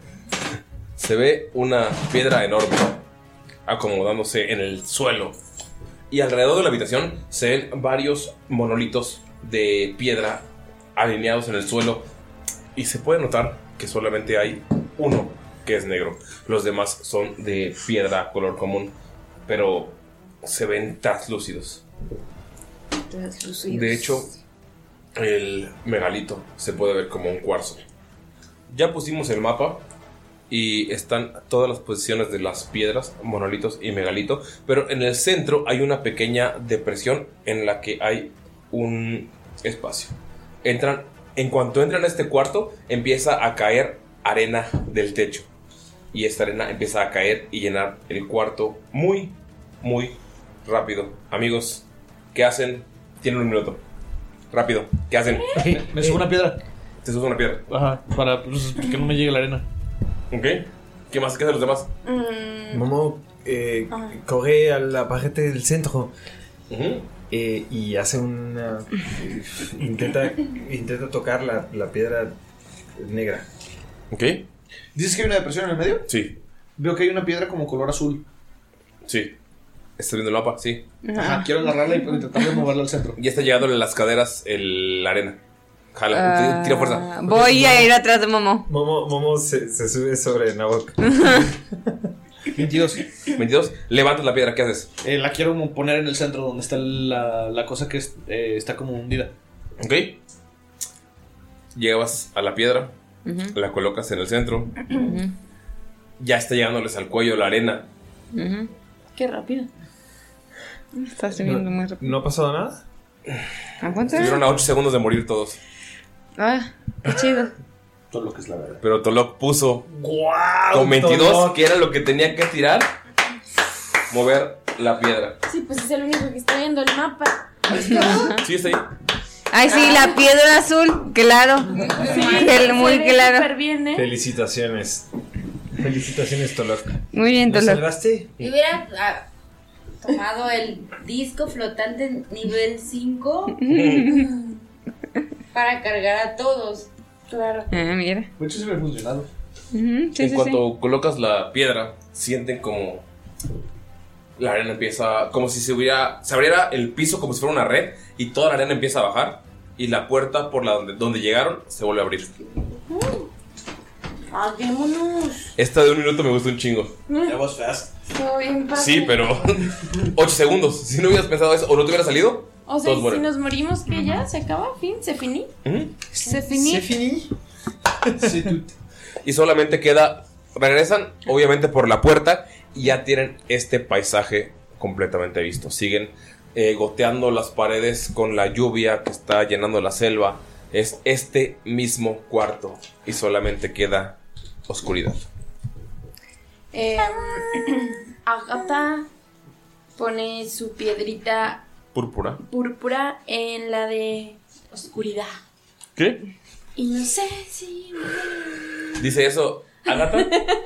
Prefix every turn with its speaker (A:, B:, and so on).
A: Se ve una piedra enorme acomodándose en el suelo. Y alrededor de la habitación se ven varios monolitos de piedra alineados en el suelo. Y se puede notar que solamente hay uno que es negro. Los demás son de piedra color común. Pero se ven translúcidos. De hecho, el megalito se puede ver como un cuarzo. Ya pusimos el mapa y están todas las posiciones de las piedras, monolitos y megalito, pero en el centro hay una pequeña depresión en la que hay un espacio. Entran, en cuanto entran a este cuarto, empieza a caer arena del techo y esta arena empieza a caer y llenar el cuarto muy, muy rápido. Amigos, ¿qué hacen? Tienen un minuto. Rápido, ¿qué hacen?
B: Me subo una piedra.
A: Te subes una piedra.
B: eh, Ajá, para pues, que no me llegue la arena.
A: Ok. ¿Qué más? ¿Qué hacen los demás?
B: Mm,
C: Momo eh,
B: Ah.
C: corre a la pared del centro
A: Ujú.
C: eh, y hace una. eh, intenta, intenta tocar la, la piedra negra.
A: Ok.
B: ¿Dices que hay una depresión en el medio?
A: Sí.
B: Veo que hay una piedra como color azul.
A: Sí. Estoy viendo el mapa, sí.
B: Ajá, quiero agarrarla y tratar de moverla al centro.
A: Ya está llegando las caderas el, la arena. Jala,
D: Ah,
A: tira fuerza.
D: Voy a ir atrás de Momo.
C: Momo, Momo se, se sube sobre Nabok.
B: 22.
A: 22. Levantas la piedra, ¿qué haces?
B: Eh, la quiero como poner en el centro donde está la, la cosa que es- eh, está como hundida.
A: Ok. Llevas a la piedra,
D: Ujú.
A: la colocas en el centro.
D: Ujú.
A: Ya está llegándoles al cuello la arena.
D: Ujú. Qué rápido. Estás subiendo muy rápido.
A: ¿No ha pasado nada?
D: ¿A cuánto era?
A: Estuvieron a 8 segundos de morir todos.
D: Ah, qué chido.
B: Todo lo que es la verdad.
A: Pero Tolok puso con 22,
B: Tolok!
A: que era lo que tenía que tirar, mover la piedra.
E: Sí, pues es el único que está viendo el mapa.
A: Sí, está ahí.
D: Ay, sí, la piedra azul, claro. El- muy claro.
C: Felicitaciones. Felicitaciones, Tolok.
D: Muy bien,
C: ¿Lo
D: Tolok.
C: salvaste?
F: Y hubiera ah, tomado el disco flotante nivel 5 para cargar a todos. Claro.
D: Ah, mira.
B: Mucho se me ha funcionado.
D: Ujú, sí,
A: en
D: sí,
A: cuanto colocas la piedra, sienten como la arena empieza, como si se hubiera, se abriera el piso como si fuera una red y toda la arena empieza a bajar y la puerta por la donde, donde llegaron se vuelve a abrir.
E: Hagámonos.
A: Esta de un minuto me gustó un chingo.
E: That
B: was fast.
E: Soy un padre.
A: Sí, pero 8 segundos. Si no hubieras pensado eso o no te hubiera salido,
E: O sea,
A: todos
E: ¿y si
A: mueren.
E: nos morimos, que ya se acaba, fin, se finí.
A: Ujú.
E: Se finí. Se
B: finí.
A: Y solamente queda, regresan obviamente por la puerta y ya tienen este paisaje completamente visto. Siguen eh, goteando las paredes con la lluvia que está llenando la selva. Es este mismo cuarto y solamente queda oscuridad.
E: Eh, Agatha pone su piedrita
A: Púrpura.
E: púrpura en la de oscuridad.
A: ¿Qué?
E: Y no sé si.
A: Dice eso. Agatha,